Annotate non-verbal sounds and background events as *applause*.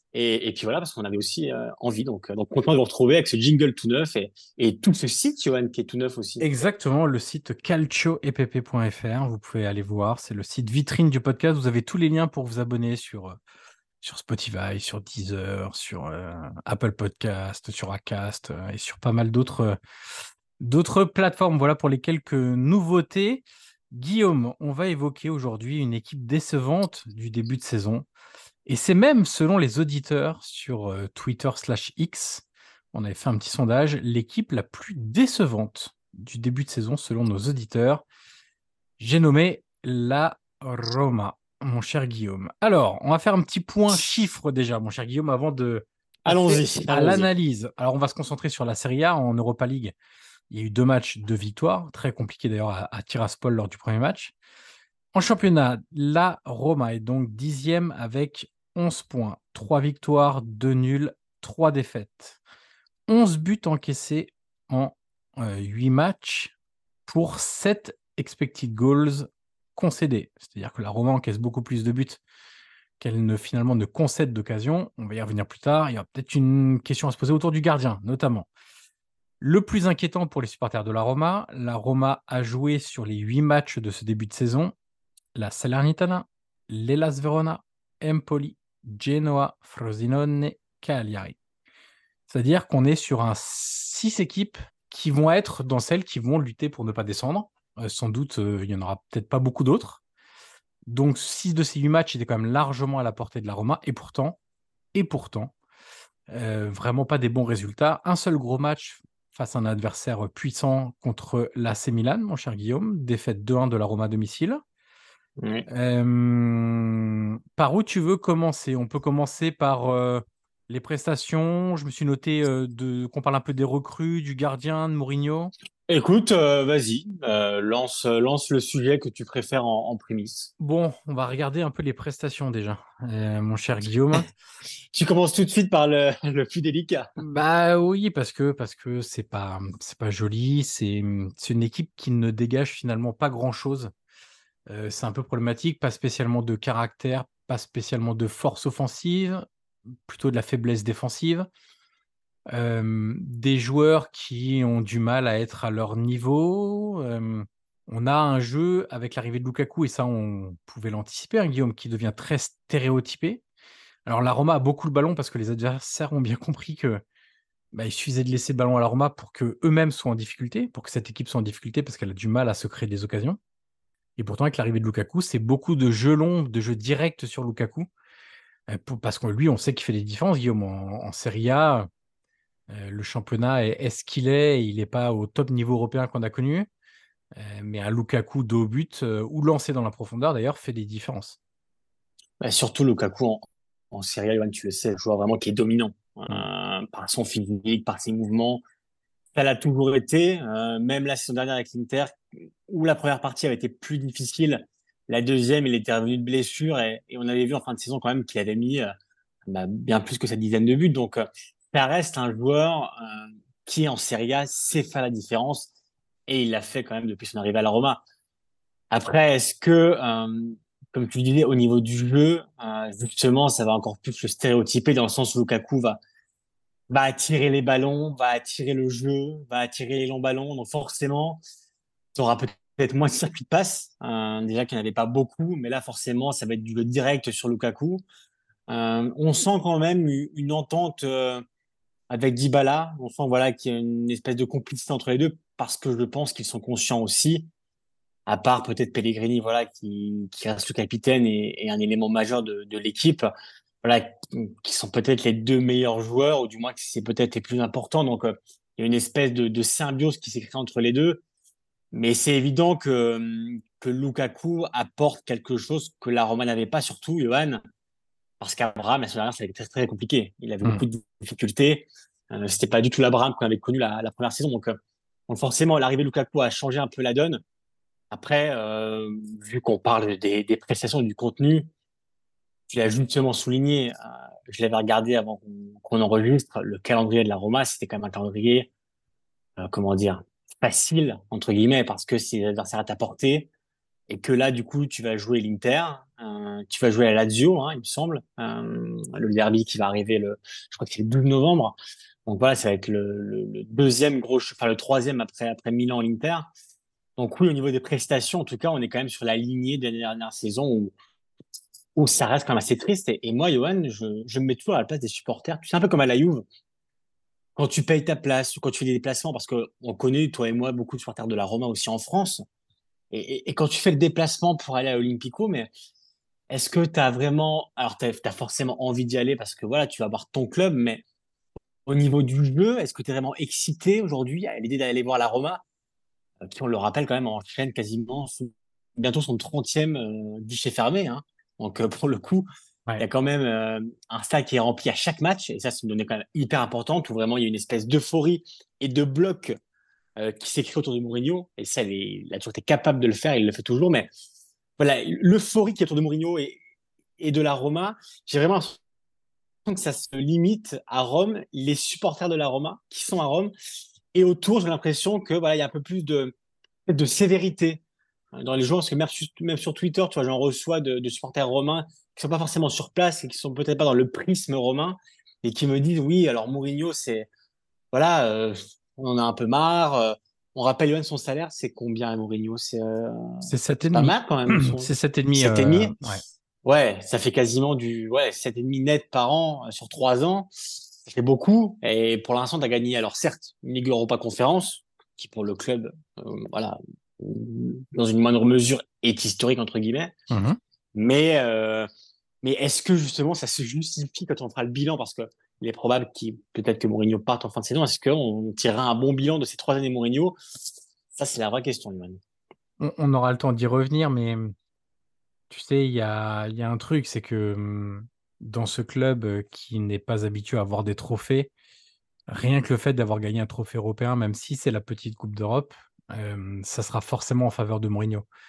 Et, puis voilà, parce qu'on avait aussi euh, envie, donc, euh, donc content de vous retrouver avec ce jingle tout neuf et, et tout ce site, Johan, qui est tout neuf aussi. Exactement, le site calcioepp.fr, vous pouvez aller voir, c'est le site vitrine du podcast, vous avez tous les liens pour vous abonner sur, euh, sur Spotify, sur Deezer, sur Apple Podcast, sur Acast et sur pas mal d'autres d'autres plateformes. Voilà pour les quelques nouveautés. Guillaume, on va évoquer aujourd'hui une équipe décevante du début de saison. Et c'est même, selon les auditeurs sur euh, Twitter slash X, on avait fait un petit sondage, l'équipe la plus décevante du début de saison selon nos auditeurs. J'ai nommé la Roma, mon cher Guillaume. Alors, on va faire un petit point chiffre déjà, mon cher Guillaume, avant de Allons-y. à l'analyse. Alors, on va se concentrer sur la Serie A en Europa League. Il y a eu deux matchs, deux victoires, très compliqué d'ailleurs à, à Tiraspol lors du premier match. En championnat, la Roma est donc dixième avec 11 points, 3 victoires, 2 nuls, 3 défaites. 11 buts encaissés en 8 matchs pour 7 expected goals concédés. C'est-à-dire que la Roma encaisse beaucoup plus de buts qu'elle ne finalement ne concède d'occasion. On va y revenir plus tard. Il y a peut-être une question à se poser autour du gardien, notamment. Le plus inquiétant pour les supporters de la Roma, la Roma a joué sur les 8 matchs de ce début de saison la Salernitana, l'Elas Verona, Empoli, Genoa, Frosinone, Cagliari. C'est-à-dire qu'on est sur un 6 équipes qui vont être dans celles qui vont lutter pour ne pas descendre. Euh, sans doute, euh, il n'y en aura peut-être pas beaucoup d'autres. Donc, 6 de ces 8 matchs étaient quand même largement à la portée de la Roma. Et pourtant, et pourtant, euh, vraiment pas des bons résultats. Un seul gros match face à un adversaire puissant contre l'AC Milan, mon cher Guillaume. Défaite 2-1 de la Roma à domicile. Oui. Euh, par où tu veux commencer? On peut commencer par euh, les prestations. Je me suis noté euh, de, qu'on parle un peu des recrues, du gardien, de Mourinho. Écoute, euh, vas-y, euh, lance, lance le sujet que tu préfères en, en prémisse. Bon, on va regarder un peu les prestations déjà, euh, mon cher Guillaume. *laughs* Tu commences tout de suite par le, le plus délicat. Bah oui, parce que parce que c'est pas c'est pas joli. C'est c'est une équipe qui ne dégage finalement pas grand-chose. Euh, c'est un peu problématique, pas spécialement de caractère, pas spécialement de force offensive, plutôt de la faiblesse défensive. Euh, des joueurs qui ont du mal à être à leur niveau. Euh, on a un jeu avec l'arrivée de Lukaku, et ça on pouvait l'anticiper, hein, Guillaume, qui devient très stéréotypé. Alors la Roma a beaucoup le ballon parce que les adversaires ont bien compris que bah, suffisait de laisser le ballon à la Roma pour que eux-mêmes soient en difficulté, pour que cette équipe soit en difficulté parce qu'elle a du mal à se créer des occasions. Et pourtant, avec l'arrivée de Lukaku, c'est beaucoup de jeux longs, de jeux directs sur Lukaku. Euh, pour- parce que lui, on sait qu'il fait des différences, Guillaume. En, en Serie A, euh, le championnat est, est ce qu'il est. Il n'est pas au top niveau européen qu'on a connu. Euh, mais un Lukaku dos au but euh, ou lancé dans la profondeur, d'ailleurs, fait des différences. Bah, surtout Lukaku en, en Serie A, Johan, tu le sais, un joueur vraiment qui est dominant euh, par son physique, par ses mouvements. Ça l'a toujours été, euh, même la saison dernière avec l'Inter, où la première partie avait été plus difficile. La deuxième, il était revenu de blessure et, on avait vu en fin de saison quand même qu'il avait mis euh, bah, bien plus que sa dizaine de buts. Donc, euh, ça reste un joueur qui, en Serie A, sait faire la différence et il l'a fait quand même depuis son arrivée à la Roma. Après, est-ce que, comme tu disais, au niveau du jeu, justement, ça va encore plus le stéréotyper dans le sens où Lukaku va, va attirer les ballons, va attirer le jeu, va attirer les longs ballons. Donc forcément, tu auras peut-être moins de circuits de passe. Euh, déjà qu'il n'y en avait pas beaucoup, mais là, forcément, ça va être du jeu direct sur Lukaku. Euh, on sent quand même une entente euh, avec Dybala. On sent voilà, qu'il y a une espèce de complicité entre les deux parce que je pense qu'ils sont conscients aussi à part peut-être Pellegrini, voilà, qui, reste le capitaine et, un élément majeur de l'équipe, voilà, qui sont peut-être les deux meilleurs joueurs, ou du moins que c'est peut-être les plus importants. Donc, euh, il y a une espèce de, de symbiose qui s'est créée entre les deux. Mais c'est évident que, que Lukaku apporte quelque chose que la Roma n'avait pas, surtout Johan, parce qu'Abraham, la saison dernière, ça a été très, très compliqué. Il avait Mm. beaucoup de difficultés. Euh, C'était pas du tout l'Abraham qu'on avait connu la, la première saison. Donc, euh, donc forcément, l'arrivée de Lukaku a changé un peu la donne. Après, euh, vu qu'on parle des, des prestations et du contenu, tu l'as justement souligné, euh, je l'avais regardé avant qu'on enregistre, le calendrier de la Roma, c'était quand même un calendrier, euh, comment dire, facile, entre guillemets, parce que c'est les adversaires à ta portée, et que là, du coup, tu vas jouer l'Inter, euh, tu vas jouer la Lazio, hein, il me semble, le derby qui va arriver, le, je crois que c'est le 12 novembre. Donc voilà, ça va être le, deuxième gros, enfin le troisième après, après Milan, l'Inter. Donc oui, au niveau des prestations, en tout cas, on est quand même sur la lignée de la dernière saison où, où ça reste quand même assez triste. Et, moi, Johan, je, me mets toujours à la place des supporters. Tu sais, un peu comme à la Juve, quand tu payes ta place quand tu fais des déplacements, parce que on connaît, toi et moi, beaucoup de supporters de la Roma aussi en France. Et, quand tu fais le déplacement pour aller à Olympico, mais est-ce que tu as vraiment... Alors, tu as, forcément envie d'y aller parce que voilà, tu vas voir ton club, mais au niveau du jeu, est-ce que tu es vraiment excité aujourd'hui à l'idée d'aller voir la Roma euh, qui, on le rappelle, quand même, enchaîne quasiment bientôt son 30e euh, guichet fermé. Hein. Donc, euh, pour le coup, il Ouais. y a quand même euh, un stade qui est rempli à chaque match. Et ça, c'est une donnée quand même hyper importante où vraiment il y a une espèce d'euphorie et de bloc euh, qui s'écrit autour de Mourinho. Et ça, il, est- il a toujours été capable de le faire. Il le fait toujours. Mais voilà, l'euphorie qui est autour de Mourinho et, et de la Roma, j'ai vraiment l'impression que ça se limite à Rome, les supporters de la Roma qui sont à Rome. Et autour, j'ai l'impression que voilà, il y a un peu plus de, de sévérité dans les joueurs, parce que même sur, même sur Twitter, tu vois, j'en reçois de, de supporters romains qui sont pas forcément sur place et qui sont peut-être pas dans le prisme romain et qui me disent oui, alors Mourinho, c'est voilà, euh, on en a un peu marre. euh, on rappelle Johan son salaire, c'est combien Mourinho? C'est euh, C'est 7,5. c'est pas mal quand même. son- *clears throat* C'est 7,5. Sept et euh, demi ouais. Ouais, ça fait quasiment du ouais, 7,5 net par an euh, sur trois ans. Ça fait beaucoup. Et pour l'instant, tu as gagné, alors certes, une Ligue Europa Conférence, qui pour le club, euh, voilà, euh, dans une moindre mesure, est historique, entre guillemets. Mhm. Mais, euh, Mais est-ce que justement ça se justifie quand on fera le bilan? Parce que il est probable qu'il peut-être que Mourinho parte en fin de saison. Est-ce qu'on tirera un bon bilan de ces trois années Mourinho? Ça, c'est la vraie question, Liman. On, on aura le temps d'y revenir, mais tu sais, il y a, il y a un truc, c'est que hum, dans ce club euh, qui n'est pas habitué à avoir des trophées, rien que le fait d'avoir gagné un trophée européen, même si c'est la petite Coupe d'Europe, ça sera forcément en faveur de Mourinho.